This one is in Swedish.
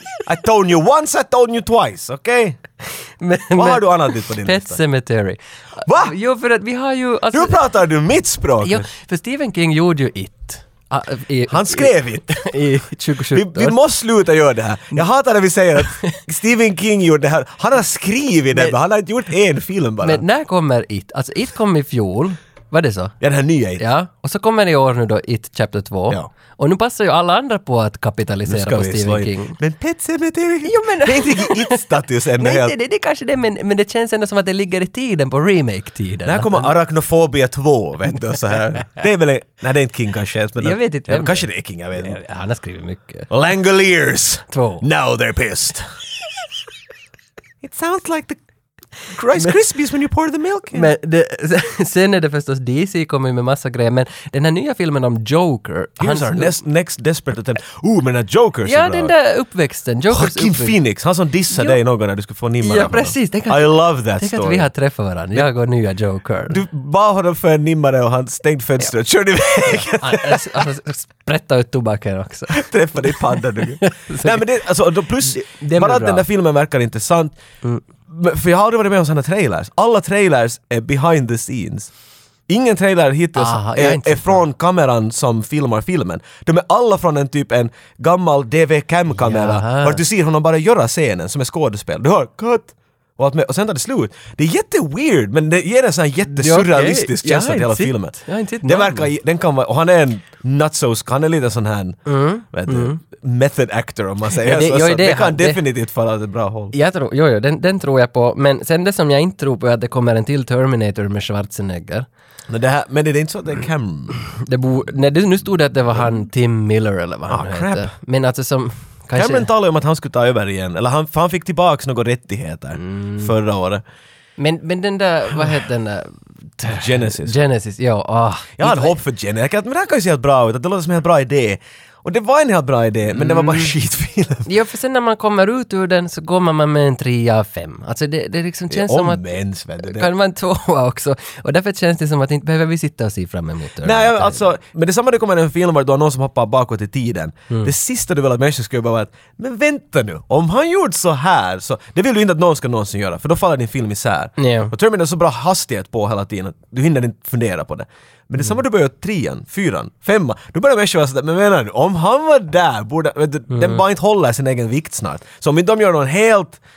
I told you once, I told you twice, okej? Men, Vad har du annat dit på din Pet lista? Cemetery. Va? Jo, för att vi har ju... Alltså, Nu pratar du mitt språk! jo, för Stephen King gjorde ju It. Ah, i- Han skrev inte! I, i Vi, 2017. vi måste sluta göra det här. Jag hatar när vi säger att Stephen King gjorde det här. Han har skrivit det, men, han har inte gjort en film bara. Men när kommer It? Alltså It kom i fjol. Var det så? ja, den här nya It. Ja, och så kommer i år nu då It Chapter 2. Ja. Och nu passar ju alla andra på att Nu kapitalisera ska på vi slå Stephen in. King. Men Pet Sematary, Jo, men- det är inte riktigt It-status ännu Nej, helt. det, det, det kanske det, men, men det känns ändå som att det ligger i tiden på remake-tiden. När kommer Arachnophobia 2? Vet du, så här. Det är väl en, Nej, det är inte King kanske. ens, Men Jag vet inte Ja, vem det kanske det är King, jag vet inte. Ja, Han har skrivit mycket. Langoliers! Två. Now they're pissed. It sounds like the Rice Krispies when you pour the milk in. Men det, sen är det förstås DC kommer ju med massa grejer, men den här nya filmen om Joker. Here's our next, next desperate attempt. Ooh, men den här Joker ja, den där uppväxten. Jokers Joaquin uppväxt. Phoenix, han som dissade Jo. dig någon när du skulle få nimmarna Ja, av honom. precis. Tänk att- I love that Tänk att story. vi har träffat varandra, jag och nya Joker. Du bad honom för en nimmare och han stängde fönstret och körde iväg. Han, han sprättar Alltså, ut tobaken också. träffa dig i pandan. Nej men det, alltså, då plus, den bara är att bra. Mm. den där filmen verkar intressant. Men- För jag har aldrig varit med om sådana trailers. Alla trailers är behind the scenes. Ingen trailer hittills Aha, jag är är, inte är så från kameran som filmar filmen. De är alla från en typ en gammal DV-cam-kamera Jaha. vart du ser honom bara göra scenen som är skådespel. Du hör cut! Och, allt med, och sen tar det slut. Det är jätteweird men det ger en sån här jättesurrealistisk okej. Jag har känsla till inte hela sett- filmen. jag har inte sett det någon. verkar i- den kan vara, och han är en nutsos, han är lite sån här, vet du, method actor om man säger Mm. Ja, det- så. ja, så det- det kan det- definitivt falla åt ett bra håll. Jag tror, jo, jo, den, den tror jag på, men sen det som jag inte tror på är att det kommer en till Terminator med Schwarzenegger. Men, det här, men det är inte så att det är Mm. Cam... Det bo, nej, det, nu stod det att det var han Tim Miller eller vad han Ah, nu crap. heter. Men alltså som... Kanske, Cameron talade om att han skulle ta över igen, eller han, för han fick tillbaks några rättigheter Mm. förra året. men, men den där, vad heter den där? Genesis. Genesis, ja. ah. Jag hade hopp för Jenny. Jag kan, men det här kan ju se helt bra ut, att det låter som en helt bra idé. Och det var en helt bra idé, men det var Mm. bara skitfilm. Ja, för sen när man kommer ut ur den så kommer man med en trea av fem. Alltså det, det liksom känns som att... Om ens, vet du. det- Kan man tvåa också? Och därför känns det som att inte behöver vi sitta och se fram emot Terminator. Nej, jag, alltså, men det samma det kommer en film var du har någon som hoppar bakåt i tiden. Mm. Det sista du vill att människor ska göra är att men vänta nu, om han gjort så här, så, det vill du inte att någon ska någonsin göra, för då faller din film isär. Ja. Och Terminator har så bra hastighet på hela tiden, att du hinner inte fundera på det. Mm. Men det samma du börjar trean, fyran, femman, då börjar människor vara sådär, men menar du, om han var där, borde, vet du, Mm. den bara inte håller sin egen vikt snart. Så om inte de gör någon helt